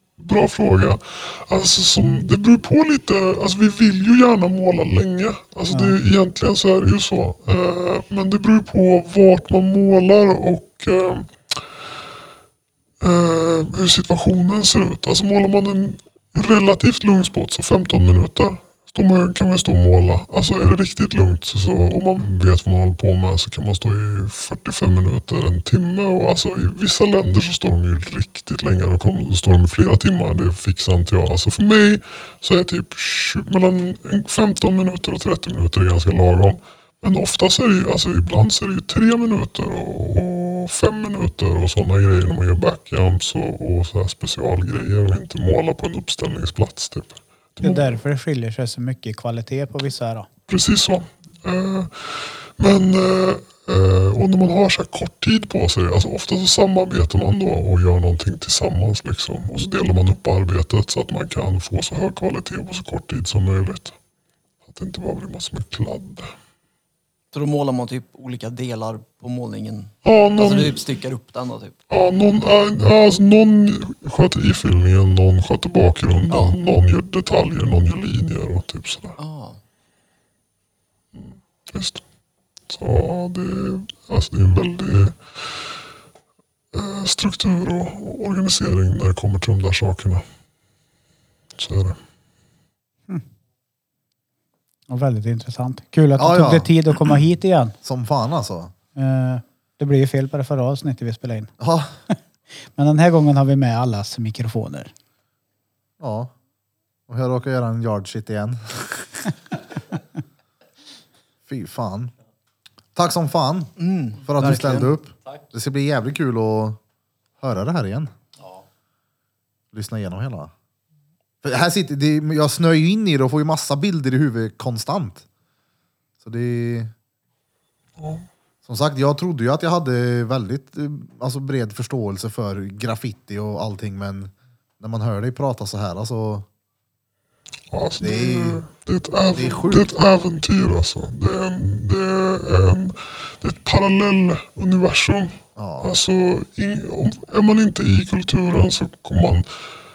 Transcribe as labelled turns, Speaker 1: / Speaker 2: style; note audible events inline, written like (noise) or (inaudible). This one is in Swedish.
Speaker 1: Bra fråga. Alltså som, det beror på lite. Alltså vi vill ju gärna måla länge. Alltså det, är- egentligen så är det ju så. Eh, men det beror på vart man målar och eh, eh, hur situationen ser ut. Alltså målar man en relativt lugn spot så 15 minuter. Då man, kan man stå och måla. Alltså är det riktigt lugnt så, så om man vet vad man håller på med så kan man stå i 45 minuter, en timme. Och alltså i vissa länder så står de ju riktigt länge. Då står de i flera timmar. Det fixar inte jag. Alltså för mig så är typ 20, mellan 15 minuter och 30 minuter ganska lagom. Men oftast är det ju, alltså ibland så är det ju tre minuter och, och fem minuter och sådana grejer när man gör backjumps och, och så här specialgrejer och inte måla på en uppställningsplats typ.
Speaker 2: Det är därför det skiljer sig så mycket i kvalitet på vissa. Då.
Speaker 1: Precis så. Eh, men eh, eh, och när man har så här kort tid på sig, alltså ofta så samarbetar man då och gör någonting tillsammans liksom. Och så delar man upp arbetet så att man kan få så hög kvalitet på så kort tid som möjligt. Att det inte bara blir massor med kladd.
Speaker 3: Så då målar man typ olika delar på målningen.
Speaker 1: Ja, någon,
Speaker 3: Alltså du typ styckar upp den då typ.
Speaker 1: ja, någon, äh, alltså, någon sköter ifyllningen, någon sköter bakgrunden, någon gör detaljer, någon gör linjer och typ sådär.
Speaker 3: Ah.
Speaker 1: Visst. Så det, alltså det är en väldig eh, struktur och, och organisering när det kommer till de där sakerna. Så är det.
Speaker 2: Och väldigt intressant. Kul att
Speaker 4: Ja,
Speaker 2: du tog
Speaker 4: ja.
Speaker 2: dig tid att komma hit igen. (clears throat)
Speaker 4: Som fan alltså.
Speaker 2: Eh, det blev ju fel på det förra avsnittet vi spelade in. (laughs)
Speaker 4: Ja. (laughs)
Speaker 2: Men den här gången har vi med allas mikrofoner.
Speaker 4: ja. Och jag råkar göra en yardshit igen. (laughs) Fy fan. Tack som fan för att du
Speaker 3: verkligen.
Speaker 4: ställde upp. Det ska bli jävligt kul att höra det här igen. Lyssna igenom hela. Här sitter, det, jag snöar ju in i det och får ju massa bilder i huvudet konstant. Så det är... Som sagt, jag trodde ju att jag hade väldigt eh, alltså, bred förståelse för graffiti och allting, men när man hör dig prata så här, alltså...
Speaker 1: Ja, Alltså,
Speaker 4: Det är-
Speaker 1: det, är ett äv-
Speaker 4: det är
Speaker 1: det är ett äventyr alltså. Det är, en, det är, en, det är ett parallelluniversum.
Speaker 4: Ja.
Speaker 1: Alltså, om, är man inte i kulturen så kommer man...